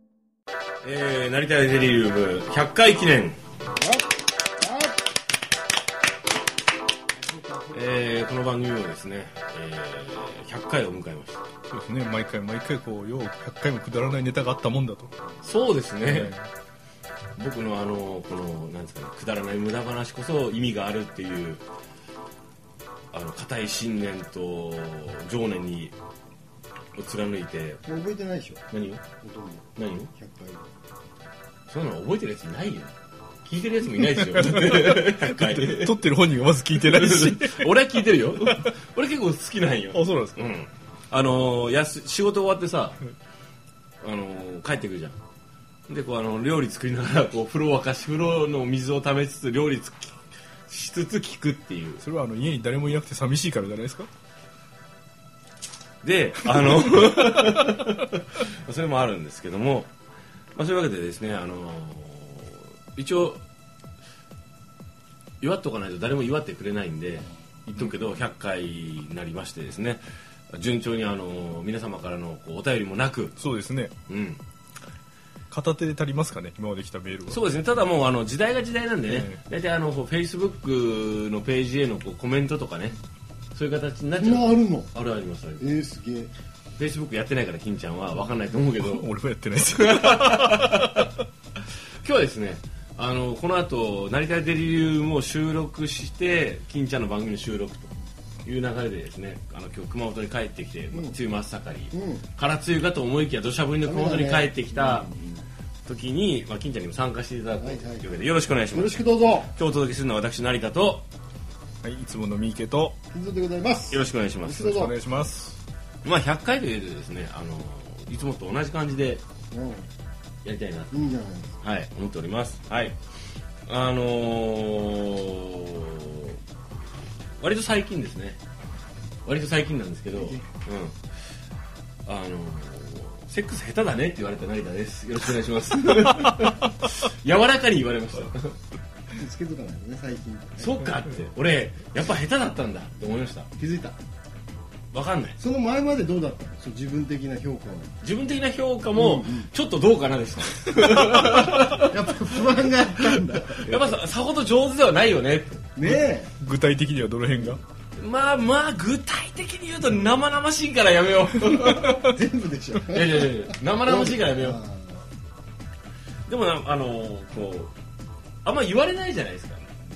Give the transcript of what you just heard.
えー、成田エジリウム100回記念、えー、この番組もですね、えー、100回を迎えましたそうですね毎回毎回こうよう100回もくだらないネタがあったもんだと、そうですね、え僕のあのこのなんですかねくだらない無駄話こそ意味があるっていうあの固い信念と情念にを貫いてもう覚えてないでしょ何をほとんど何を100回そんなの覚えてるやついないよ聞いてるやつもいない ですよ100回ー撮ってる本人がまず聞いてないし 俺は聞いてるよ俺結構好きなんよあそうなんですかうんあのーやす仕事終わってさ、あのー帰ってくるじゃんでこうあの料理作りながらこう風呂沸かし風呂の水をためつつ料理つきしつつ聞くっていうそれはあの家に誰もいなくて寂しいからじゃないですかであのそれもあるんですけども、まあ、そういうわけでですねあのー一応祝っとかないと誰も祝ってくれないんで言っとくけど100回になりましてですね順調にあのー皆様からのこうお便りもなく、そうですねうん、片手で足りますかね今まで来たメールはそうですねただもうあの時代が時代なんでねえ大体あのフェイスブックのページへのこうコメントとかねそういう形になっそちんなゃうあるのあるありますあるえー、すげえフェイスブックやってないから金ちゃんは分かんないと思 うけど俺もやってな いですよ今日はですねあのこの後成田デリウムを収録して金ちゃんの番組の収録という流れでですねあの今日熊本に帰ってきて、まあ梅雨真っ盛り、うんから梅雨かと思いきや土砂降りの熊本に帰ってきた時に、まあ、金ちゃんにも参加していただくとはいいはいうわけでよろしくお願いしよまろすしくどうぞ今日お届けするのは私成田とはいいつもの三池と金蔵でございますよろししくお願いしまよろしすくどうおぞ願いしますまあ100回というとですねあのいつもと同じ感じでやりたいなうんいいんじゃないですかはい、思っております。はい。あのー、割と最近ですね。割と最近なんですけど、うん。あのー、セックス下手だねって言われた成田です。よろしくお願いし ます。柔らかに言われました。気つけとかないとね最近そうかって、俺、やっぱ下手だったんだって思いました。気づいたわかんない。その前までどうだったのそう自分的な評価は自分的な評価も、ちょっとどうかなでした。やっぱ不安があったんだやっぱさ、さほど上手ではないよねって。ねえ具体的にはどの辺がまあまあ、具体的に言うと生々しいからやめよう。全部でしょ いやいやいや生々しいからやめよあうでもなあのこうあんま言われないじゃないですか